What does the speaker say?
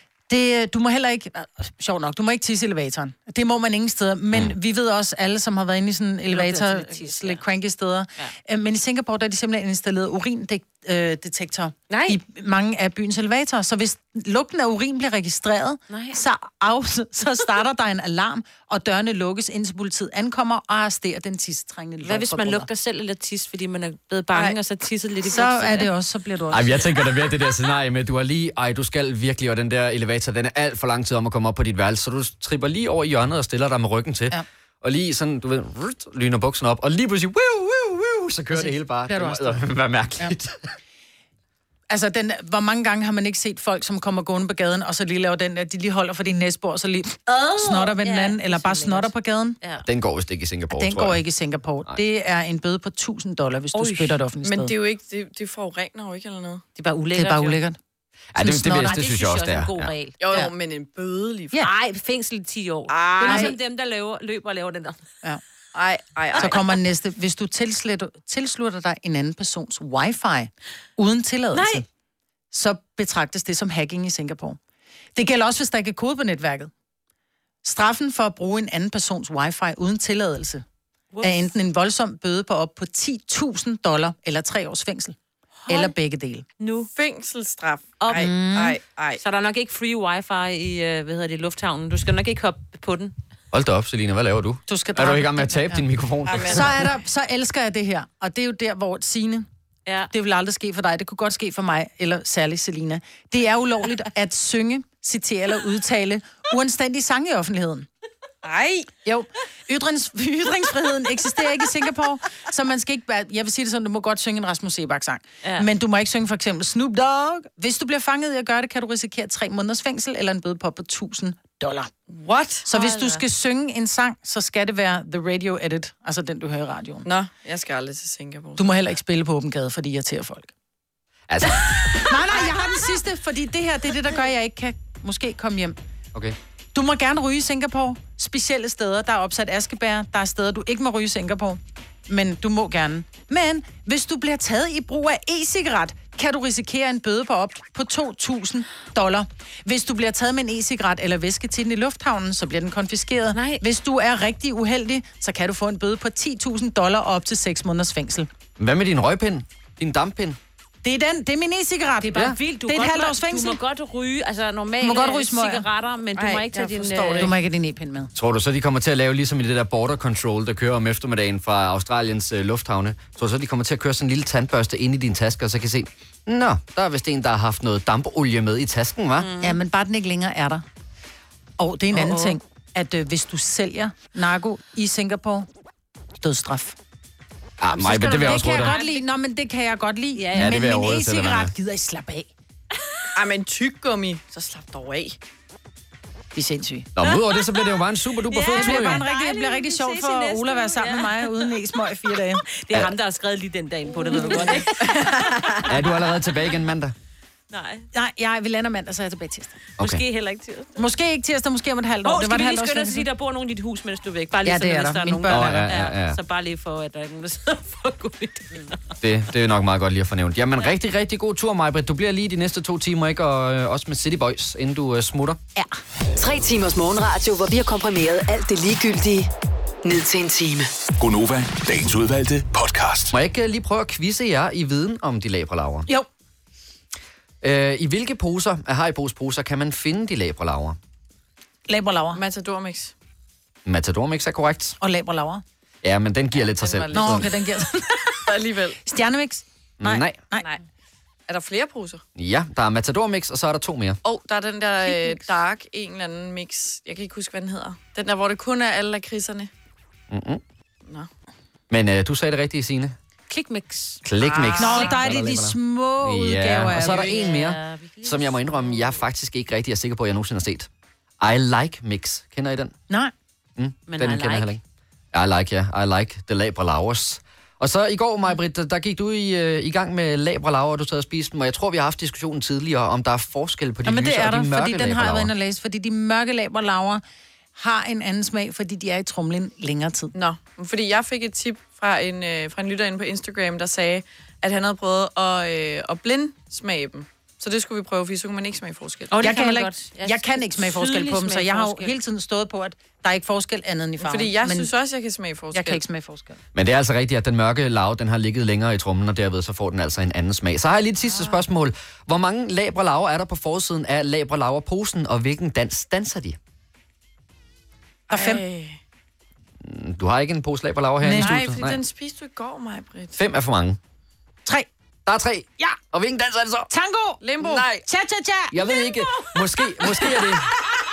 Det, øh, du må heller ikke, øh, sjov nok, du må ikke tisse i elevatoren. Det må man ingen steder, men mm. vi ved også alle, som har været inde i sådan en elevator, altså lidt lidt, Øh, tis, lidt cranky steder. Ja. Men i Singapore, der er de simpelthen installeret urindæk urindetektor Nej. i mange af byens elevatorer. Så hvis lugten af urin bliver registreret, Nej. så, af, så starter der en alarm, og dørene lukkes, indtil politiet ankommer og arresterer den tissetrængende Hvad hvis man lovforbryder. lugter selv eller tis, fordi man er blevet bange, Ej. og så tisset lidt i Så er det også, så bliver du også... Ej, men jeg tænker da mere det der scenarie med, at du er lige, ej, du skal virkelig, og den der elevator, den er alt for lang tid om at komme op på dit værelse, så du tripper lige over i hjørnet og stiller dig med ryggen til. Ja. Og lige sådan, du ved, vrrt, lyner buksen op, og lige pludselig, woo, woo, woo, så kører det hele bare. Bliver Det Altså, du må også eddermame være mærkeligt. Ja. Altså, den, hvor mange gange har man ikke set folk, som kommer gående på gaden, og så lige laver den der, de lige holder for din næsbord, og så lige oh, snotter ved den ja, anden, eller det er bare så snotter på gaden. Ja, Den går vist ikke i Singapore, den tror går jeg. ikke i Singapore. Det er en bøde på 1000 dollar, hvis du spytter et offentligt Men sted. det er jo ikke, det, det forurener jo ikke eller noget. Det er bare ulækkert. det er bare jo. ulækkert. Ja, det, det, det, Nå, nej, det, det, synes jeg også, det er er. en god Ja. regel. Jo, jo, Ja. ja. men en bøde lige Ja. ja. Nej, fængsel i 10 år. Ej. Det er ligesom dem, der laver, løber og laver den der. Ej, ej, ej. Så kommer den næste. Hvis du tilslutter, tilslutter dig en anden persons wifi uden tilladelse, Nej. Nej. så betragtes det som hacking i Singapore. Det gælder også, hvis der ikke er kode på netværket. Straffen for at bruge en anden persons wifi uden tilladelse er enten en voldsom bøde på op på 10.000 dollar eller tre års fængsel. Hold. Eller begge dele. Nu. Fængselsstraf. Op. Ej, Mm. ej, ej. Så er der nok ikke free wifi i, øh, hvad hedder det, lufthavnen. Du skal nok ikke hoppe på den. Hold da op, Selina, hvad laver du? Du skal Er du dreje i gang med at den der. tabe din mikrofon? Så, er der, så elsker jeg det her, og det er jo der, hvor Signe, Ja. det vil aldrig ske for dig, det kunne godt ske for mig, eller særligt Selina. Det er ulovligt at synge, citere eller udtale uanstændige sange i offentligheden. Ej. Jo, Ytrings, ytringsfriheden eksisterer ikke i Singapore, så man skal ikke... være- Jeg vil sige det sådan, du må godt synge en Rasmus Sebak-sang, ja. Ja. men du må ikke synge for eksempel Snoop Dogg. Hvis du bliver fanget i at gøre det, kan du risikere tre måneders fængsel eller en bøde på på 1000 dollar. What? Så hvis du skal synge en sang, så skal det være The Radio Edit, altså den, du hører i radioen. Nå, jeg skal aldrig til Singapore. Du må heller ikke spille på åben gade, fordi det irriterer folk. Altså, Nej, nej, jeg har den sidste, fordi det her, det er det, der gør, at jeg ikke kan måske komme hjem. okay. Du må gerne ryge i Singapore. Specielle steder, der er opsat askebær. Der er steder, du ikke må ryge i Singapore. Men du må gerne. Men hvis du bliver taget i brug af e-cigaret, kan du risikere en bøde på op på 2.000 dollar. Hvis du bliver taget med en e-cigaret eller væske til den i lufthavnen, så bliver den konfiskeret. Nej. Hvis du er rigtig uheldig, så kan du få en bøde på 10.000 dollar og op til 6 måneders fængsel. Hvad med din røgpind? Din damppind? Det er den, det er min e- e-cigaret. Det er Bare vildt. Du det er et godt halvt må- års fængsel. Du må godt ryge, altså normalt Du må godt ryge smøger. cigaretter, men du Ej, må ikke tage jeg din... forstår øh, Du må ikke have din e-pind med. Tror du så, de kommer til at lave ligesom i det der border control, der kører om eftermiddagen fra Australiens øh, lufthavne? Tror du så, de kommer til at køre sådan en lille tandbørste ind i din taske, og så kan se, Nå, der er vist en, der har haft noget dampolie med i tasken, var? Mm. Ja, men bare den ikke længere er der. Og det er en anden ting, at øh, hvis du sælger narko i Singapore, dødsstraf. Ah, mig, men det vil jeg det også kan råde jeg dig. godt lide. Nå, men det kan jeg godt lide. Ja, Ja, det men vil jeg min råde til dig, e-cigaret Nanna. gider I slappe af. Ej, men tyggummi. Så slap dog af. De er sindssyge. Nå, men udover det, så bliver det jo bare en super duper fed Det tur, bliver, bare en jo. rigtig, det bliver rigtig vi sjovt ses i for næste Ola at være uge, sammen med mig, uden e-smøg i fire dage. Det er ham, der har skrevet lige den dag ind på det, ved du godt, ikke? Er du allerede tilbage igen mandag? Nej. Nej, jeg, vi lander mandag, så er jeg tilbage tirsdag. Okay. Måske heller ikke til. Måske ikke tirsdag, måske om et halvt år. Åh, oh, skal vi lige halvt års skynde os at sige, fødselsdag. der bor nogen i dit hus, mens du er væk? Bare lige Ja, sådan, det er hvis der. er Mine nogen, børn er der. Åh, ja, ja, ja. Så bare lige for, at der er ikke nogen, der sidder for at gå i det. Det, det er nok meget godt lige at få nævnt. Jamen, rigtig, rigtig god tur, Majbrit. Du bliver lige de næste to timer, ikke? Og øh, også med City Boys, inden du øh, smutter. Tre timers morgenradio, hvor vi har komprimeret alt det ligegyldige ned til en time. Gonova, dagens udvalgte podcast. Må jeg ikke øh, lige prøve at quizze jer i viden om de labralaver? Jo, Øh, I hvilke poser af Haribos poser kan man finde de labralaver? laber laver. Matadormix. Matadormix er korrekt. Og laber laver. Ja, men den giver lidt sig selv. Mm. var lidt- Nå, okay, den giver Alligevel. Stjernemix? Nej. Nej. Nej. Er der flere poser? Ja, der er Matadormix, og så er der to mere. Åh, oh, der er den der øh, dark en eller anden mix. Jeg kan ikke huske, hvad den hedder. Den der, hvor det kun er alle lakridserne. Men øh, du sagde det rigtige, Signe. Klikmix. Klikmix. Ah. Nå, der er det de små udgaver Ja, og så er af der det. en mere, som jeg må indrømme, jeg faktisk ikke rigtig er sikker på, at jeg nogensinde har set. I Like Mix. Kender I den? Mm, Nej. Men den I kender jeg heller like. ikke. I like, ja. I like the labralauers. Og så i går, Majbrit, der- der gik du i, øh, i gang med labralauer, og du sad og spiste dem, og jeg tror, vi har haft diskussionen tidligere, om der er forskel på de Ja, men det lyse er og de der, mørke fordi den har jeg været labralauer. inde og læse, fordi de mørke laber laver har en anden smag, fordi de er i trumlen længere tid. Nå, fordi jeg fik et tip fra en, øh, fra en lytter inde på Instagram, der sagde, at han havde prøvet at, øh, at blindsmage dem. Så det skulle vi prøve, for så kunne man ikke smage forskel. Og det jeg kan, heller godt. ikke, jeg, jeg kan ikke smage forskel på dem, så jeg har jo hele tiden stået på, at der er ikke forskel andet end i farven. Fordi jeg men synes også, jeg kan smage forskel. jeg kan ikke smage forskel. Men det er altså rigtigt, at den mørke lav, den har ligget længere i trummen, og derved så får den altså en anden smag. Så har jeg lige et sidste Ah. spørgsmål. Hvor mange labre laver er der på forsiden af labre laver posen, og hvilken dans danser de? Der er fem. Du har ikke en pose labre laver her i Nej, studiet? fordi den spiste du i går, mig, Britt. Fem er for mange. Tre. Der er tre. Ja. Og hvilken dans er det så? Tango. Limbo. Nej. Cha-cha-cha. Jeg ved ikke. Måske, måske er det...